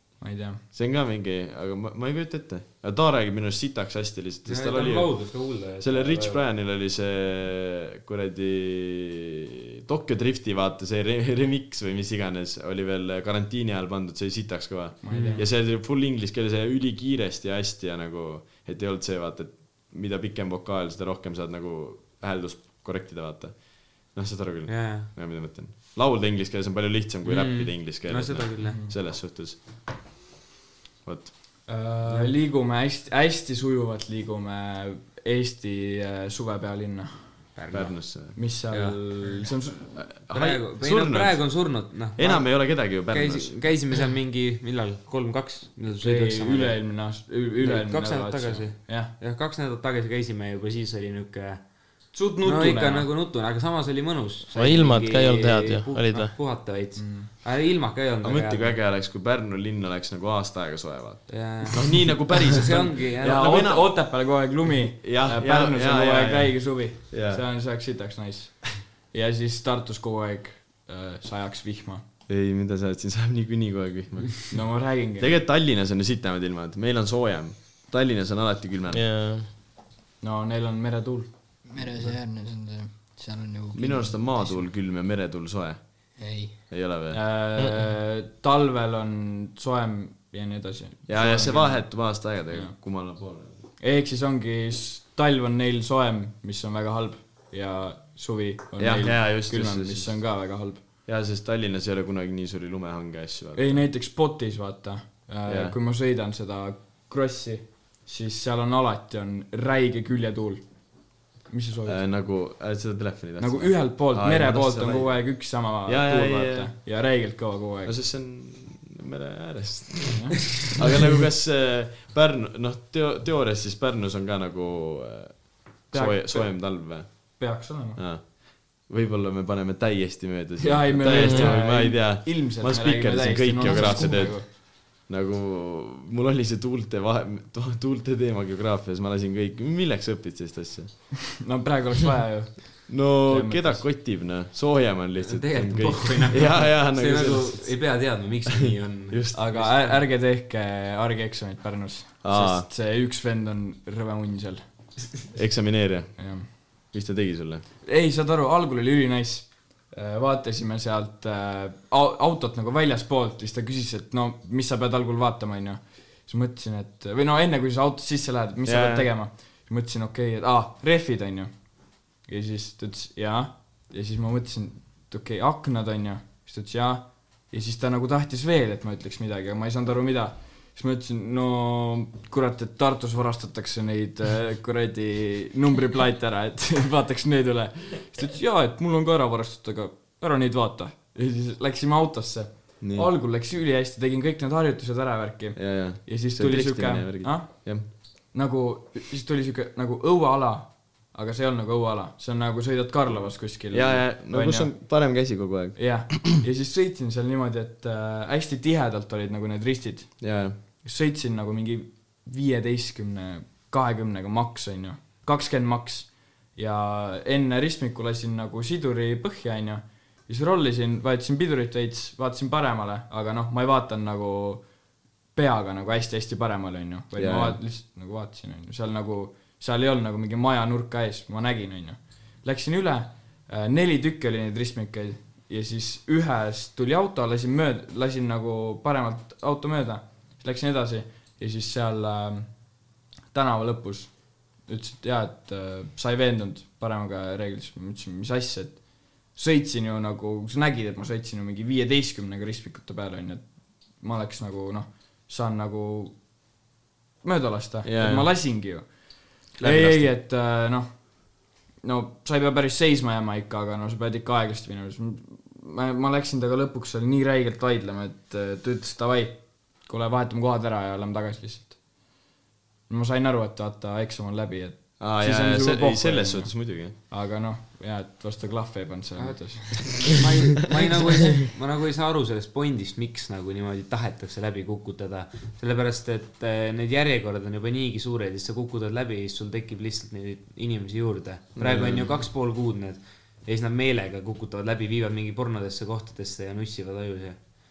ma ei tea . see on ka mingi , aga ma , ma ei kujuta ette . aga ta räägib minu arust sitaks hästi lihtsalt , sest tal oli ju ka kuulda . sellel Rich Brianil oli see kuradi Tokyo Drifti vaata see re remix või mis iganes oli veel karantiini ajal pandud , see oli sitaks kõva . ja see oli full inglise keel , see ülikiiresti ja hästi ja nagu et ei olnud see , vaata , et mida pikem vokaal , seda rohkem saad nagu hääldust korrektida , vaata . noh , saad aru küll Jaa, jaa. no, , mida ma mõtlen . laulda inglise keeles on palju lihtsam kui mm. räppida inglise keeles . no seda küll jah . selles suhtes . vot , Äh, liigume hästi , hästi sujuvalt liigume Eesti äh, suvepealinna , Pärnusse . mis Jah. seal , see on su- praegu , või noh , praegu on surnud , noh . enam ei ole kedagi ju Pärnus käis ., käisime seal mingi , millal , kolm-kaks , millal see see sõidaks sama üle . üle-eelmine aasta , üle-eelmine Kaks nädalat tagasi. jah , jah , kaks nädalat tagasi käisime ja juba siis oli niuke suht no ikka nutune noh. nagu nutune , aga samas oli mõnus . No ilmad ka ei olnud head ju, olid või? puhata veits mm. . aga ilmad ka ei olnud aga mõtle , kui . äge oleks , kui Pärnu linn oleks nagu aasta aega soe , vaata . jah , noh , nii nagu päriselt see on . ongi ja jah . nagu Ote- enam- Otepääl kogu aeg lumi , Jah, ja- Pärnus ja- on kogu ja- aeg ja. räige suvi , Jah. see on , see oleks sitaks nice . ja siis Tartus kogu aeg äh, sajaks vihma , ei , mida sa oled , siin sajab niikuinii kogu aeg vihma . no ma räägingi , tegelikult Tallinnas on ju sitemad ilmad , meil on soojem . Tallinnas on alati külmem . jaa . no neil on meretuul , meresõjarne , see on see , seal on ju . minu arust on maatuul külm ja meretuul soe . ei , ei ole või ? Äh, talvel on soojem ja nii edasi . ja , ja see vahetub aasta aegadega , kummale poole . ehk siis ongi , talv on neil soojem , mis on väga halb ja suvi on Jah, neil jaa, just, külmem , just, mis just. on ka väga halb . ja , sest Tallinnas ei ole kunagi nii suuri lumehange asju . ei , näiteks Botis , vaata Jah. yeah. , kui ma sõidan seda Krossi , siis seal on alati , on räige küljetuul . mis sa soovid äh, ? nagu , seda telefoni nagu ühelt poolt , Aa, ei, mere ma poolt tahtsin on seda kogu aeg üks sama Jaa, jaa, tuul , jaa, vaata jaa. , ja räigelt kõva kogu no aeg . sest see on mere ääres . aga nagu kas äh, Pärnu , noh , teo- , teoorias siis Pärnus on ka nagu äh, sooje , Peaks- soojem talv või ? peaks olema . võib-olla me paneme täiesti mööda siin. jaa , ei me täiesti , ma ei tea . ilmselt ma spikerdasin kõik geograafiad , teed et . nagu mul oli see tuulte vahe , tuulte teema geograafias , ma lasin kõik , milleks sa õpid sellist asja ? no praegu oleks vaja ju . no Selles mõttes. keda kotib , noh , soojem on lihtsalt . tegelikult on pohhu nagu . jaa , jaa , see nagu nagu selles . ei pea teadma , miks see nii on . just , aga är- ärge tehke argieksamit Pärnus , Aa. sest see üks vend on rõve munn seal , eksamineerija , jah . mis ta tegi sulle ? ei , saad aru , algul oli ülinais . vaatasime sealt äh, au- autot nagu väljaspoolt , siis ta küsis , et no mis sa pead algul vaatama , onju . siis mõtlesin , et või no enne , kui sa autost sisse lähed , mis Jaa, sa jaa. pead tegema . siis mõtlesin , okei okay, , et aa , rehvid onju . ja siis ta ütles jaa . ja siis ma mõtlesin , et okei okay, , aknad onju . siis ta ütles jaa . ja siis ta nagu tahtis veel , et ma ütleks midagi , aga ma ei saanud aru , mida siis ma ütlesin , no kurat , et Tartus varastatakse neid äh, kuradi numbriplaate ära , et vaataks need üle . siis ta ütles jaa , et mul on ka ära varastatud , aga ära neid vaata . ja siis läksime autosse . Nii. algul läks ülihästi , tegin kõik need harjutused ära värki . ja , ja . ja siis tuli siuke , ah , jah , nagu , siis tuli siuke nagu õueala , aga see ei olnud nagu õueala , see on nagu sõidad Karlovas kuskil . ja , ja , no kus on parem käsi kogu aeg . jah , ja siis sõitsin seal niimoodi , et äh, hästi tihedalt olid nagu need ristid ja , ja , sõitsin nagu mingi viieteistkümne , kahekümnega maks , onju , kakskümmend maks . ja enne ristmikku lasin nagu siduri põhja , onju , siis rollisin , vajutasin pidurit veits , vaatasin paremale , aga noh , ma ei vaadanud nagu peaga nagu hästi-hästi paremale , onju , vaid Jaa, ma jaa. vaat- , lihtsalt nagu vaatasin , onju , seal nagu , seal ei olnud nagu mingi maja nurka ees , ma nägin , onju . Läksin üle , neli tükki oli neid ristmikeid ja siis ühes tuli auto , lasin mööda , lasin nagu paremalt auto mööda , siis läksin edasi ja siis seal äh, tänava lõpus ütles , et jaa , et äh, sa ei veendunud paremaga reeglis , ma ütlesin , mis asja , et sõitsin ju nagu , sa nägid , et ma sõitsin ju mingi viieteistkümnega ristmikute peale , onju , et ma oleks nagu noh , saan nagu mööda lasta , Jaa, et ma jaa. lasingi ju . Läbi ei , ei , lasta. et äh, noh , no sa ei pea päris seisma jääma ikka , aga no sa pead ikka aeglasti minema , siis ma , ma läksin temaga lõpuks seal nii räigelt vaidlema , et äh, ta ütles davai , kuule , vahetame kohad ära ja lähme tagasi lihtsalt . ma sain aru , et vaata , eksam on läbi , et ja , Siis on ja , sul ei pohhu, selles onju. suhtes muidugi . aga noh , jaa , et vastu klahve ei pannud selles mõttes . ma ei , ma ei nagu ei saa , ma nagu ei saa aru sellest pointist , miks nagu niimoodi tahetakse läbi kukutada . sellepärast , et eh, need järjekorrad on juba niigi suured ja siis sa kukutad läbi ja siis sul tekib lihtsalt neid inimesi juurde . praegu on ju kaks pool kuud need ja siis nad meelega kukutavad läbi , viivad mingi pornodesse kohtadesse ja nussivad ajusi .